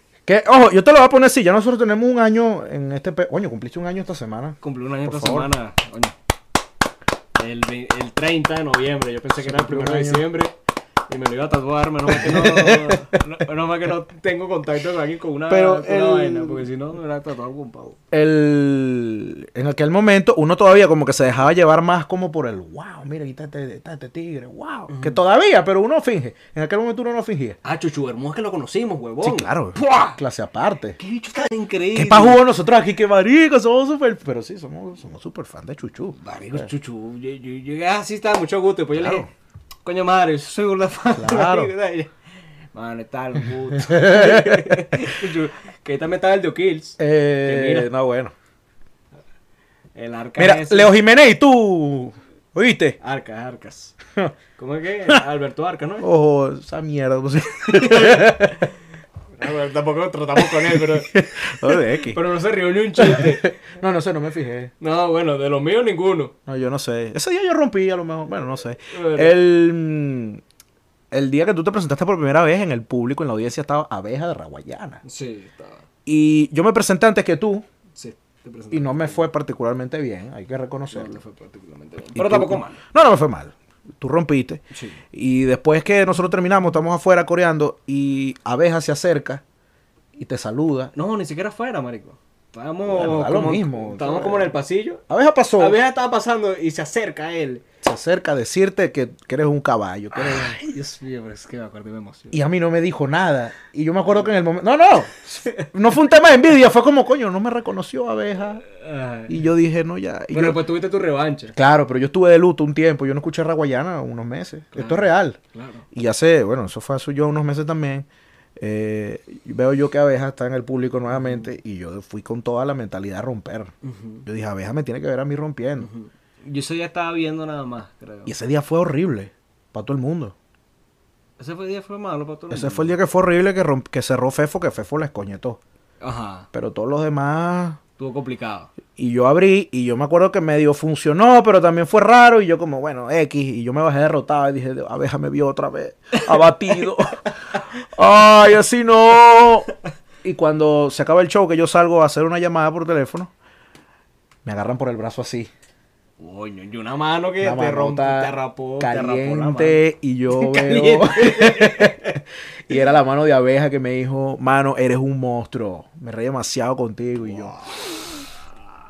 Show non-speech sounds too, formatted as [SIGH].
Que, ojo, yo te lo voy a poner así. Ya nosotros tenemos un año en este... pe- Coño, cumpliste un año esta semana. Cumplió un año Por esta favor. semana. coño. El, ve- el 30 de noviembre. Yo pensé que era el cumplió 1 de un año. diciembre. Y me lo iba a tatuar. Menos mal que no, no- menos mal que no tengo contacto con alguien con una, Pero con una el- vaina. Porque si no, me hubiera tatuado algún pavo. El, en aquel momento uno todavía como que se dejaba llevar más como por el wow, mira, quítate este tigre, wow. Que todavía, pero uno finge. En aquel momento uno no fingía. Ah, Chuchu Hermoso que lo conocimos, huevón. Sí, claro. ¡Puah! Clase aparte. ¡Qué bicho tan increíble! ¿Qué pa' jugó nosotros aquí? ¡Qué marico! Somos super... Pero sí, somos, somos super fan de Chuchu. Marico, Chuchu. Yo, yo- yo llegué así, estaba mucho gusto. Después yo le Eh. Claro. dije, coño madre, yo soy burda fan. [LAUGHS] Claro. Mano, está el gusto. [LAUGHS] Chuchu, que ahí también estaba el de O'Kills. Eh, Que mira. no, bueno. El arca Mira, ese. Leo Jiménez y tú. ¿Oíste? [LAUGHS] Arcas, arcas. ¿Cómo es que? Alberto Arca, ¿no? Ojo, esa mierda. [LAUGHS] pues, Ah, bueno, tampoco tratamos con él, [LAUGHS] pero, no, de X. pero no se rió ni un chiste. [LAUGHS] No, no sé, no me fijé. No, bueno, de los míos ninguno. No, yo no sé. Ese día yo rompí, a lo mejor. Bueno, no sé. Bueno. El, mm, el día que tú te presentaste por primera vez en el público, en la audiencia, estaba Abeja de Raguayana. Sí, estaba. Y yo me presenté antes que tú Sí, te presenté. y no me fue particularmente bien, hay que No, reconocerlo. no fue particularmente bien. Y Pero tú- tampoco mal. No, no me fue mal. Tú rompiste. Sí. Y después que nosotros terminamos, estamos afuera coreando y Abeja se acerca y te saluda. No, ni siquiera fuera, marico. Estábamos Bueno, da lo como, mismo, estábamos ¿sabes? como en el pasillo. Abeja pasó, La vieja estaba pasando y se acerca a él. se acerca a decirte que, que eres un caballo. que eres- Ay, Dios mío, pero es que me acuerdo y me emociono. Y a mí no me dijo nada. Y yo me acuerdo que en el momento... No, no. No fue un tema de envidia, fue como, coño, no me reconoció Abeja. Ay. Y yo dije, no, ya. Y Bueno, yo- pues tuviste tu revancha. Claro, pero yo estuve de luto un tiempo. Yo no escuché Raguayana unos meses. Esto es real. Claro. Y hace, bueno, eso fue hace yo unos meses también. eh, veo yo que Abeja está en el público nuevamente y yo fui con toda la mentalidad a romper. Yo dije, Abeja me tiene que ver a mí rompiendo. Yo ese día estaba viendo nada más, creo. Y ese día fue horrible para todo el mundo. Ese fue el día fue malo para todo el Ese mundo. fue el día que fue horrible que, romp- que cerró Fefo, que Fefo la escoñetó. Ajá, Pero todos los demás... estuvo complicado. Y yo abrí y yo me acuerdo que medio funcionó, pero también fue raro. Y yo como, bueno, X. Y yo me bajé derrotado y dije, abeja me vio otra vez, [LAUGHS] abatido. Ay, así no. Y cuando se acaba el show, que yo salgo a hacer una llamada por teléfono, me agarran por el brazo así. Coño, y una mano que La te rompió, manota te rapó, te rapó la mano. caliente y [LAUGHS] yo veo [LAUGHS] y era la mano de abeja que me dijo mano eres un monstruo me reí demasiado contigo y yo